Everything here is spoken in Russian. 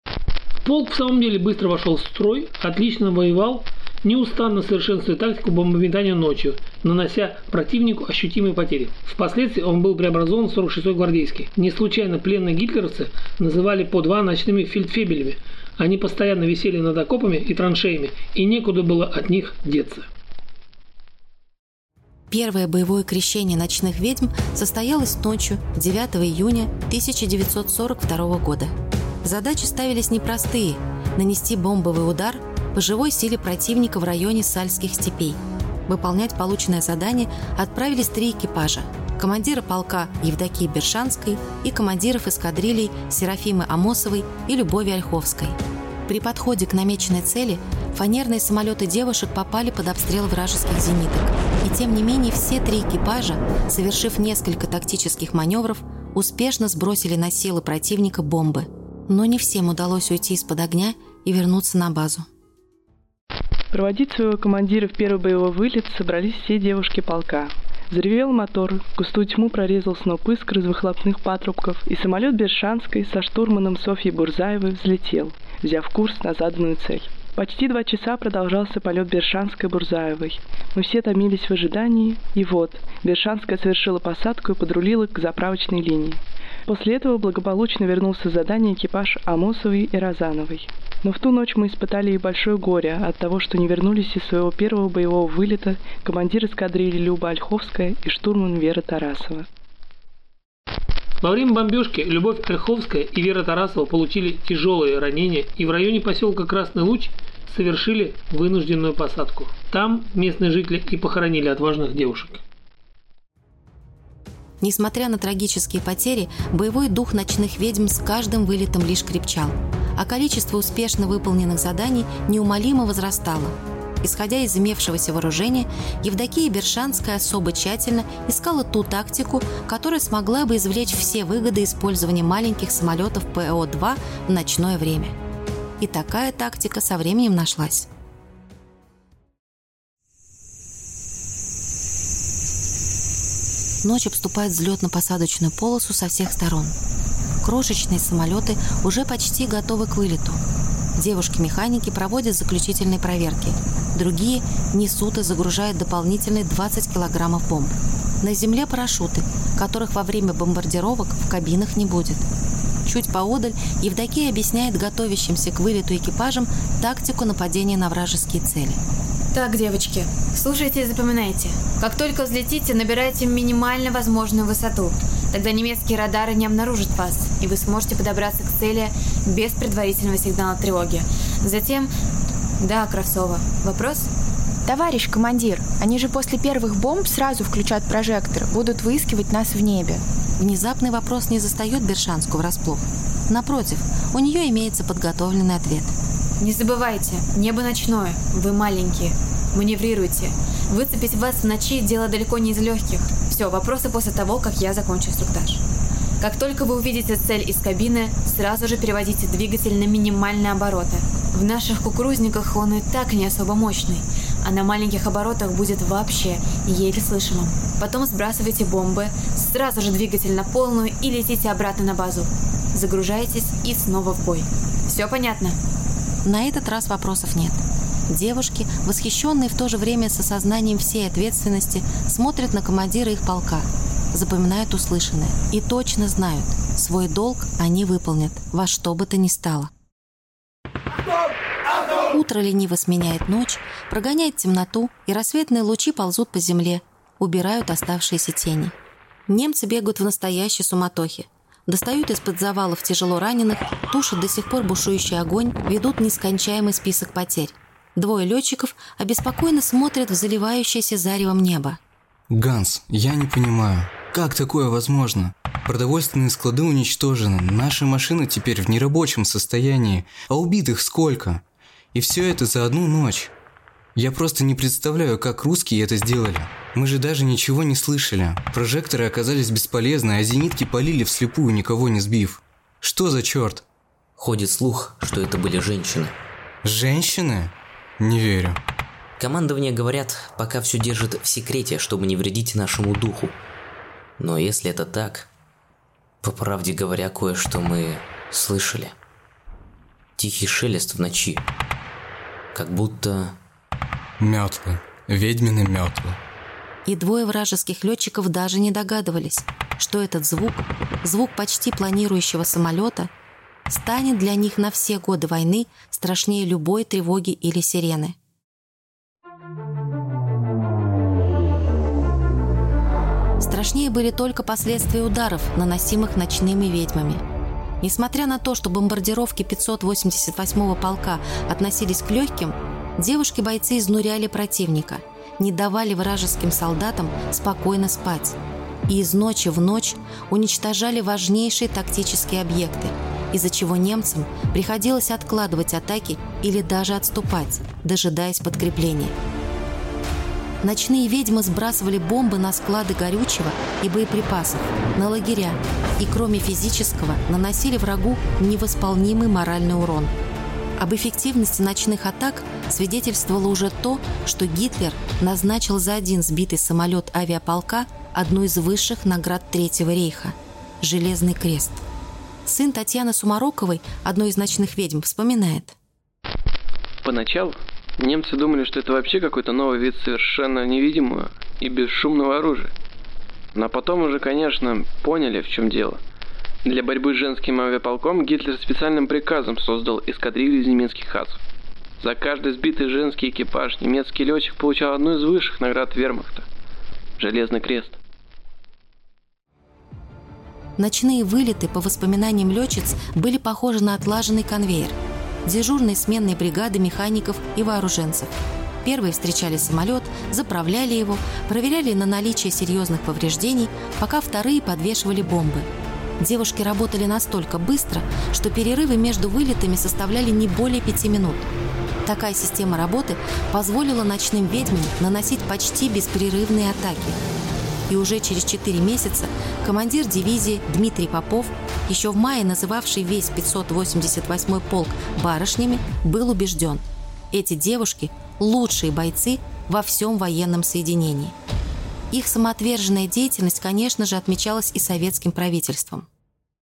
Полк в самом деле быстро вошел в строй, отлично воевал, неустанно совершенствуя тактику бомбометания ночью, нанося противнику ощутимые потери. Впоследствии он был преобразован в 46-й гвардейский. Не случайно пленные гитлеровцы называли по два ночными фельдфебелями. Они постоянно висели над окопами и траншеями, и некуда было от них деться. Первое боевое крещение ночных ведьм состоялось ночью 9 июня 1942 года. Задачи ставились непростые – нанести бомбовый удар по живой силе противника в районе Сальских степей. Выполнять полученное задание отправились три экипажа – командира полка Евдокии Бершанской и командиров эскадрилей Серафимы Амосовой и Любови Ольховской. При подходе к намеченной цели фанерные самолеты девушек попали под обстрел вражеских зениток. И тем не менее все три экипажа, совершив несколько тактических маневров, успешно сбросили на силы противника бомбы. Но не всем удалось уйти из-под огня и вернуться на базу. Проводить своего командира в первый боевой вылет собрались все девушки полка. Заревел мотор, густую тьму прорезал сноп искр из выхлопных патрубков, и самолет Бершанской со штурманом Софьей Бурзаевой взлетел, взяв курс на заданную цель. Почти два часа продолжался полет Бершанской Бурзаевой. Мы все томились в ожидании, и вот, Бершанская совершила посадку и подрулила к заправочной линии. После этого благополучно вернулся с задания экипаж Амосовой и Розановой. Но в ту ночь мы испытали и большое горе от того, что не вернулись из своего первого боевого вылета командир эскадрильи Люба Ольховская и штурман Вера Тарасова. Во время бомбежки Любовь Ольховская и Вера Тарасова получили тяжелые ранения и в районе поселка Красный Луч совершили вынужденную посадку. Там местные жители и похоронили отважных девушек. Несмотря на трагические потери, боевой дух ночных ведьм с каждым вылетом лишь крепчал, а количество успешно выполненных заданий неумолимо возрастало. Исходя из имевшегося вооружения, Евдокия Бершанская особо тщательно искала ту тактику, которая смогла бы извлечь все выгоды использования маленьких самолетов ПО-2 в ночное время. И такая тактика со временем нашлась. Ночь обступает взлетно-посадочную полосу со всех сторон. Крошечные самолеты уже почти готовы к вылету. Девушки-механики проводят заключительные проверки. Другие несут и загружают дополнительные 20 килограммов бомб. На земле парашюты, которых во время бомбардировок в кабинах не будет. Чуть поодаль Евдокия объясняет готовящимся к вылету экипажам тактику нападения на вражеские цели. Так, девочки, слушайте и запоминайте. Как только взлетите, набирайте минимально возможную высоту. Тогда немецкие радары не обнаружат вас, и вы сможете подобраться к цели без предварительного сигнала тревоги. Затем... Да, Кравцова. Вопрос? Товарищ командир, они же после первых бомб сразу включат прожектор, будут выискивать нас в небе. Внезапный вопрос не застает Бершанскую врасплох. Напротив, у нее имеется подготовленный ответ. Не забывайте, небо ночное, вы маленькие. Маневрируйте. Выцепить вас в ночи – дело далеко не из легких. Все, вопросы после того, как я закончу инструктаж. Как только вы увидите цель из кабины, сразу же переводите двигатель на минимальные обороты. В наших кукурузниках он и так не особо мощный, а на маленьких оборотах будет вообще еле слышимым. Потом сбрасывайте бомбы, сразу же двигатель на полную и летите обратно на базу. Загружайтесь и снова в бой. Все понятно? На этот раз вопросов нет. Девушки, восхищенные в то же время с осознанием всей ответственности, смотрят на командира их полка – запоминают услышанное и точно знают, свой долг они выполнят во что бы то ни стало. Утро лениво сменяет ночь, прогоняет темноту, и рассветные лучи ползут по земле, убирают оставшиеся тени. Немцы бегают в настоящей суматохе. Достают из-под завалов тяжело раненых, тушат до сих пор бушующий огонь, ведут нескончаемый список потерь. Двое летчиков обеспокоенно смотрят в заливающееся заревом небо. «Ганс, я не понимаю, как такое возможно? Продовольственные склады уничтожены, наши машины теперь в нерабочем состоянии, а убитых сколько? И все это за одну ночь. Я просто не представляю, как русские это сделали. Мы же даже ничего не слышали. Прожекторы оказались бесполезны, а зенитки полили вслепую, никого не сбив. Что за черт? Ходит слух, что это были женщины. Женщины? Не верю. Командование говорят, пока все держит в секрете, чтобы не вредить нашему духу. Но если это так, по правде говоря, кое-что мы слышали. Тихий шелест в ночи. Как будто... Метлы. Ведьмины метлы. И двое вражеских летчиков даже не догадывались, что этот звук, звук почти планирующего самолета, станет для них на все годы войны страшнее любой тревоги или сирены. Страшнее были только последствия ударов, наносимых ночными ведьмами. Несмотря на то, что бомбардировки 588-го полка относились к легким, девушки-бойцы изнуряли противника, не давали вражеским солдатам спокойно спать. И из ночи в ночь уничтожали важнейшие тактические объекты, из-за чего немцам приходилось откладывать атаки или даже отступать, дожидаясь подкрепления. Ночные ведьмы сбрасывали бомбы на склады горючего и боеприпасов, на лагеря, и кроме физического наносили врагу невосполнимый моральный урон. Об эффективности ночных атак свидетельствовало уже то, что Гитлер назначил за один сбитый самолет авиаполка одну из высших наград Третьего рейха – Железный крест. Сын Татьяны Сумароковой, одной из ночных ведьм, вспоминает. Поначалу Немцы думали, что это вообще какой-то новый вид совершенно невидимого и бесшумного оружия. Но потом уже, конечно, поняли, в чем дело. Для борьбы с женским авиаполком Гитлер специальным приказом создал эскадрилью из немецких хасов. За каждый сбитый женский экипаж немецкий летчик получал одну из высших наград вермахта – Железный крест. Ночные вылеты, по воспоминаниям летчиц, были похожи на отлаженный конвейер – дежурной сменной бригады механиков и вооруженцев. Первые встречали самолет, заправляли его, проверяли на наличие серьезных повреждений, пока вторые подвешивали бомбы. Девушки работали настолько быстро, что перерывы между вылетами составляли не более пяти минут. Такая система работы позволила ночным ведьмам наносить почти беспрерывные атаки. И уже через 4 месяца командир дивизии Дмитрий Попов еще в мае называвший весь 588-й полк барышнями, был убежден – эти девушки – лучшие бойцы во всем военном соединении. Их самоотверженная деятельность, конечно же, отмечалась и советским правительством.